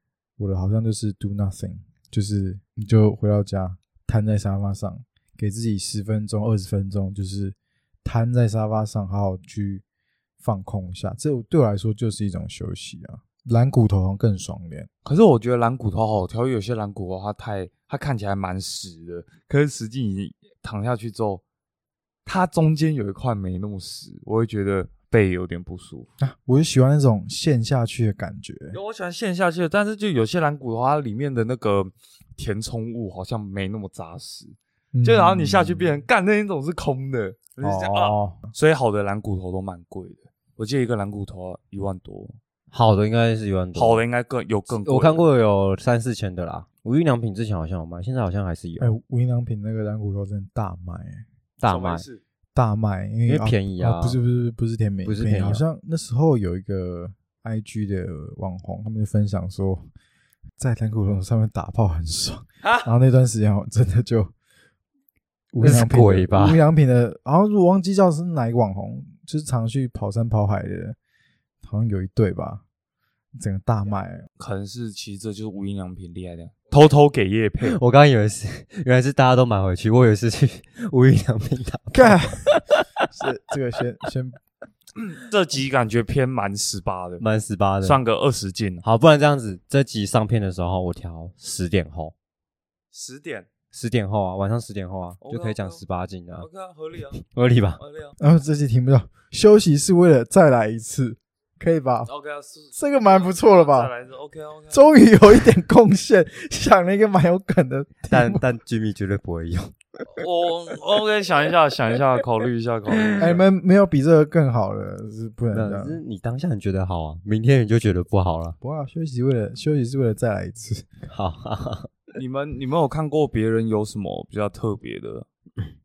我的好像就是 do nothing，就是你就回到家瘫在沙发上，给自己十分钟、二十分钟，就是瘫在沙发上，好好去放空一下。这对我来说就是一种休息啊。蓝骨头好像更爽点，可是我觉得蓝骨头好挑，因为有些蓝骨头它太它看起来蛮实的，可是实际你躺下去之后，它中间有一块没那么实，我会觉得背有点不舒服。我就喜欢那种陷下去的感觉。我喜欢陷下去的，但是就有些蓝骨头它里面的那个填充物好像没那么扎实，就然后你下去变成干那一种是空的，我嗯就这样啊。哦，所以好的蓝骨头都蛮贵的，我记得一个蓝骨头一万多，好的应该是一万多，好的应该更有更贵。我看，过有三四千的啦。无印良品之前好像有卖，现在好像还是有哎，无印良品那个蓝骨头真的大卖、哎大卖。大卖，因为因为便宜啊不是不是不是甜美，不是便便宜啊好像那时候有一个 I G 的网红，他们就分享说，在蓝骨头上面打炮很爽，啊然后那段时间我真的就无那是印良品的鬼吧无印良品的，然后我忘记叫是哪一个网红，就是常去跑山跑海的，好像有一对吧，整个大卖，可能是其实这就是无印良品厉害的，偷偷给叶配。 我刚刚以为是，原来是大家都买回去，我以为是去 无印良品打。干，是这个先先 这集感觉偏蛮十八的，满十八的。算个二十进，好，不然这样子，这集上片的时候我调十点后，十点十点后啊，晚上十点后啊 OK，就可以讲 OK 十八禁的啊， ，OK 啊，合理啊，合理吧？合理啊。然后这期听不到，休息是为了再来一次。可以吧？ OK 啊，是这个蛮不错了吧再来一次 OK 啊 OK 啊。 终于有一点贡献，想了一个蛮有梗 的题但目。但 Jimmy 绝对不会用。我 OK，想一下，想一下，考虑一下，考虑一下。哎，你们没有比这个更好的，是不能这那样。是你当下你觉得好啊，明天你就觉得不好了。不过啊休息为了休息是为了再来 一次。好， 哈哈你们你们有看过别人有什么比较特别的？